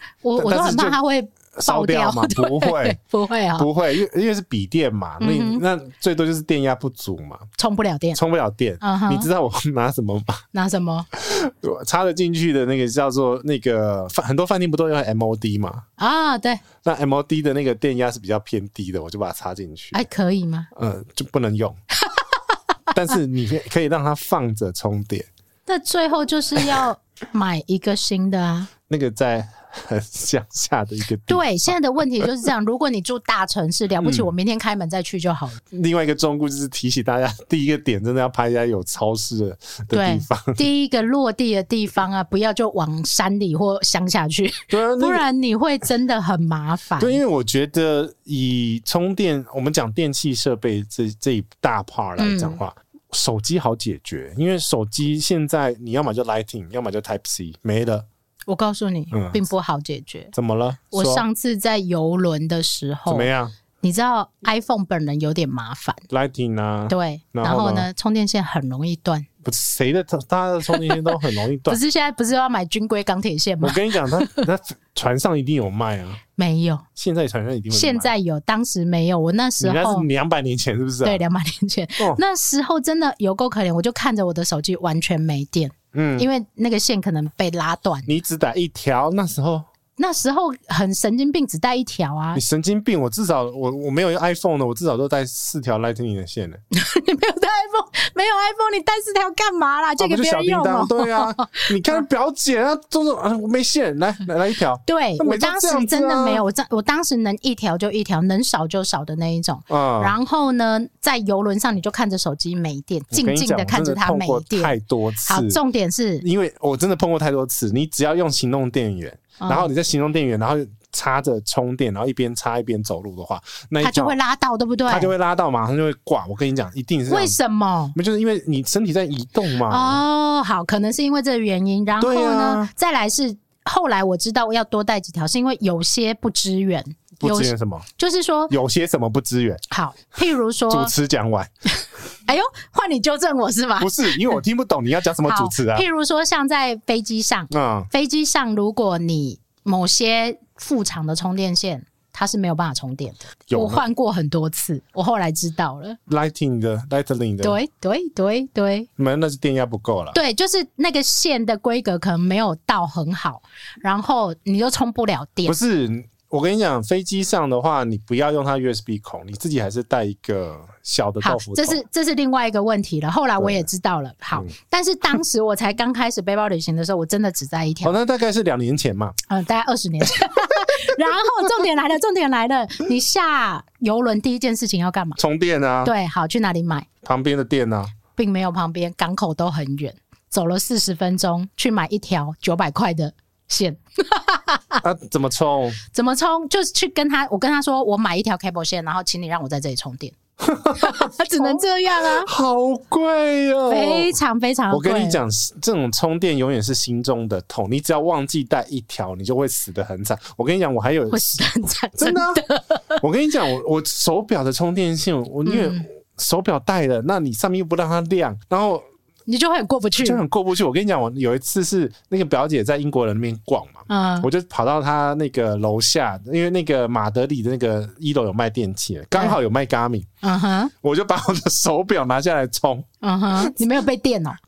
我我都很怕它会烧掉吗，不会，不会啊，不会，因为因为是笔电嘛，那、嗯、那最多就是电压不足嘛，充不了电，充不了电。Uh-huh. 你知道我拿什么吗？拿什么？插得进去的那个叫做那个饭，很多饭店不都用 MOD 嘛？啊，对。那 MOD 的那个电压是比较偏低的，我就把它插进去。还可以吗？嗯，就不能用。但是你可以可以让它放着充电。那最后就是要买一个新的啊。那个在很乡下的一个地方。对，现在的问题就是这样。如果你住大城市，了不起，我明天开门再去就好了。嗯、另外一个忠告就是提醒大家，第一个点真的要拍一下有超市的地方。第一个落地的地方啊，不要就往山里或乡下去，对啊，不然你会真的很麻烦。对，因为我觉得以充电，我们讲电器设备这这一大 part 来讲话。嗯手机好解决，因为手机现在你要么就 Lightning，要么就 Type C，没了。我告诉你，嗯，并不好解决。怎么了？我上次在游轮的时候，怎么样？你知道 iPhone 本人有点麻烦，Lightning 啊，对，然后，然后呢，充电线很容易断。不是谁的，大家的充电线都很容易断。不是现在不是要买军规钢铁线吗？我跟你讲，他他船上一定有卖啊。没有，现在船上一定。现在有，当时没有。我那时候，两百年前是不是、啊？对，两百年前、哦，那时候真的有够可怜。我就看着我的手机完全没电，嗯，因为那个线可能被拉断。你只打一条，那时候。那时候很神经病，只带一条啊！你神经病，我至少我我没有用 iPhone 的，我至少都带四条 Lightning 的线呢。你没有带 iPhone，没有 iPhone，你带四条干嘛啦？借给别人用吗？对啊，你看表姐啊，都是啊，我没线，来来来一条。对，我当时真的没有，我当我当时能一条就一条，能少就少的那一种。嗯。然后呢，在游轮上，你就看着手机没电，静静的看着它没电。太多次。好，重点是，因为我真的碰过太多次，你只要用行动电源。然后你在行动电源，然后插着充电，然后一边插一边走路的话，那它就会拉到，对不对？它就会拉到，马上就会挂。我跟你讲，一定是为什么？那就是因为你身体在移动嘛。哦，好，可能是因为这个原因。然后呢，啊、再来是后来我知道我要多带几条，是因为有些不支援。不支援什么？就是说有些什么不支援？好，譬如说主持讲完。哎呦，换你纠正我是吗？不是，因为我听不懂你要讲什么主持啊。譬如说，像在飞机上，嗯，飞机上如果你某些副厂的充电线，它是没有办法充电的。我换过很多次，我后来知道了。Lighting 的，Lightning 的，对对对对，没，那是电压不够了。对，就是那个线的规格可能没有到很好，然后你就充不了电。不是。我跟你讲，飞机上的话，你不要用它 USB 孔，你自己还是带一个小的豆腐。这是这是另外一个问题了。后来我也知道了。好，嗯、但是当时我才刚开始背包旅行的时候，我真的只在一条。哦，那大概是两年前嘛。嗯，大概二十年前。然后重点来了，重点来了，你下游轮第一件事情要干嘛？充电啊。对，好，去哪里买？旁边的店啊。并没有旁边，港口都很远，走了四十分钟去买一条九百块的线。啊，怎么充？怎么充？就是去跟他，我跟他说，我买一条 cable 线，然后请你让我在这里充电。他 只能这样啊，好贵哦，非常非常贵。我跟你讲，这种充电永远是心中的痛。你只要忘记带一条，你就会死的很惨。我跟你讲，我还有会死得很惨，真的。我跟你讲，我我手表的充电线，我因为手表带了，那你上面又不让它亮，然后。你就会很过不去，就很过不去。我跟你讲，我有一次是那个表姐在英国人那边逛嘛，嗯，我就跑到她那个楼下，因为那个马德里的那个一楼有卖电器，刚好有卖 Garmin，嗯哼，我就把我的手表拿下来充，嗯哼，你没有被电哦？